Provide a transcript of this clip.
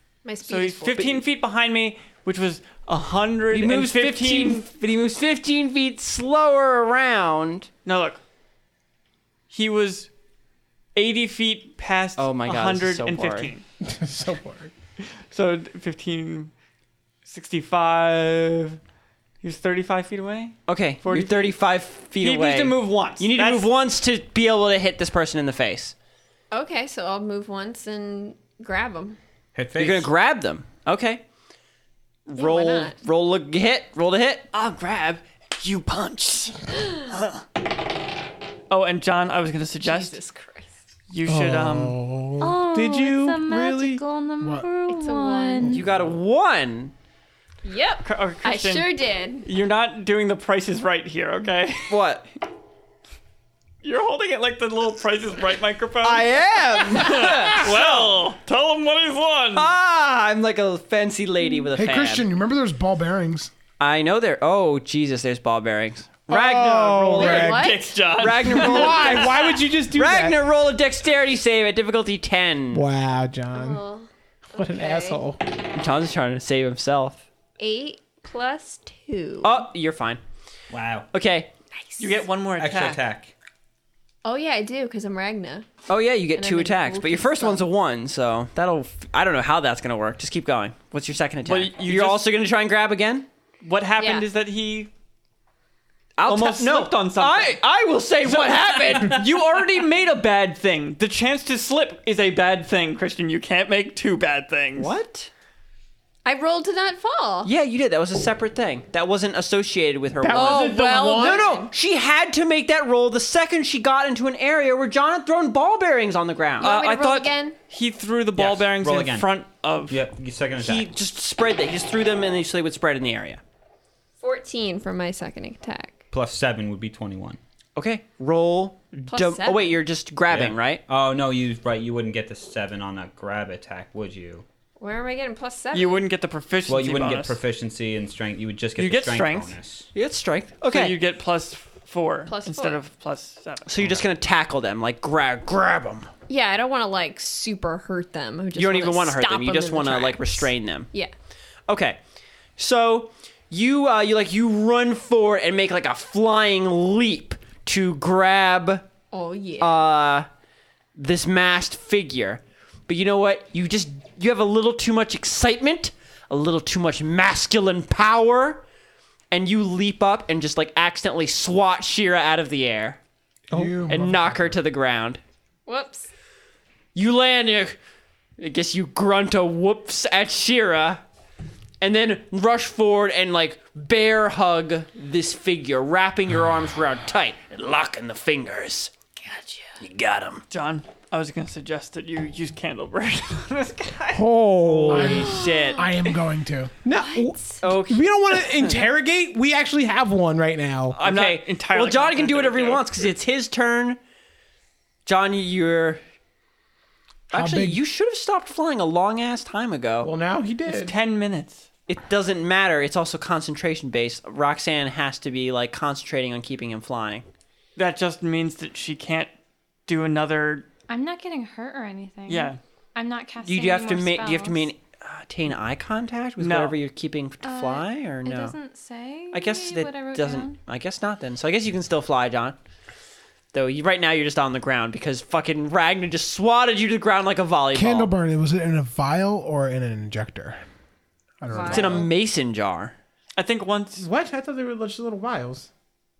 My speed So is he's four. 15 feet behind me, which was a hundred. he moves 15. But he moves 15 feet slower around. No, look. He was 80 feet past Oh my God, this is so 115. So boring. So, 15, 65. He was 35 feet away? Okay, 40 you're 35 feet He away. needs to move once. You need That's- to move once to be able to hit this person in the face. Okay, so I'll move once and grab him. Hit You're gonna grab them. Okay. Roll, not? roll a hit. Roll to hit. I'll grab. You punch. Oh, and John, I was going to suggest Jesus Christ. you should. um Oh, Did you it's a really? magical number It's a one. one. You got a one. Yep. Cr- or I Oh, Christian, sure did. You're not doing the prices right here, okay? What? You're holding it like the little prices right microphone. I am. well, tell him what he's won. ah, I'm like a fancy lady with a Hey fan. Christian, you remember those ball bearings? I know there. Oh Jesus, there's ball bearings. Ragnar, Oh, roll. Rag- What? Dicks, John. Ragnar, roll. Why? Why would you just do Ragnar, roll a dexterity save at difficulty that? ten. Wow, John, Well, what an okay. asshole. Tom's trying to save himself. Eight plus two. Oh, you're fine. Wow. Okay. You get one more attack. Extra attack. Oh yeah, I do because I'm Ragna. Oh yeah, you get And two I'm a attacks, but your wolfy first son. one's a one, so that'll. f- I don't know how that's gonna work. Just keep going. What's your second attack? Well, you- you you are just- also gonna try and grab again. What happened Yeah. is that he I'll Almost ta- no, slipped on something. I I will say what happened. You already made a bad thing. The chance to slip is a bad thing, Christian. You can't make two bad things. What? I rolled to not fall. Yeah, you did. That was a separate thing. That wasn't associated with her. one. Oh it the well. one? No, no. She had to make that roll the second she got into an area where John had thrown ball bearings on the ground. Want me to Uh, I roll thought again? he threw the ball Yes, bearings roll in again. front of. Yep. Your second attack. he just spread that. He just threw them and they- so they would spread in the area. Fourteen for my second attack. Plus seven would be twenty-one. Okay. Roll. dom- oh, seven. wait. You're just grabbing, Yeah. right? Oh no, you right. You wouldn't get the seven on a grab attack, would you? Where am I getting plus seven? You wouldn't get the proficiency. Well, you wouldn't bonus. get proficiency and strength. You would just get You the get strength, strength. bonus. You get strength. So Okay. you get plus four Plus instead four. of plus seven. So you're just gonna tackle them, like grab, grab them. yeah, I don't want to like super hurt them. I just You don't even want wanna to hurt stop them. You just in the want to like tracks. restrain them. Yeah. Okay, so you uh, you like you run forward and make like a flying leap to grab Oh yeah. uh, this masked figure. But you know what? You just you have a little too much excitement, a little too much masculine power, and you leap up and just like accidentally swat Shira out of the air Oh. You and knock her to the ground. uh, Whoops. You land. You, I guess you grunt a whoops at Shira, and then rush forward and like bear hug this figure, wrapping your arms around tight and locking the fingers. Gotcha. You got him. John, I was gonna suggest that you use candle bread on this guy. Holy shit. I am going to. No, Okay. we don't want to interrogate. We actually have one right now. I'm okay. not entirely. Well, John can confident do that whatever he would. wants because it's his turn. John, you're. Actually, big- you should have stopped flying a long ass time ago. well, now he did. Ten minutes. it doesn't matter. It's also concentration based. Roxanne has to be like concentrating on keeping him flying. That just means that she can't do another. I'm not getting hurt or anything. Yeah. I'm not casting. Do you, do you any have to more make? Do you have to spells. Uh, mean attain eye contact with No. whatever you're keeping to fly, or It no? doesn't say. I guess what I that wrote doesn't. down. I guess not then. So I guess you can still fly, John. Though you, right now you're just on the ground because fucking Ragnar just swatted you to the ground like a volleyball. Candle burn. It was it in a vial or in an injector? It's in a mason jar. I think once What? I thought they were just little vials.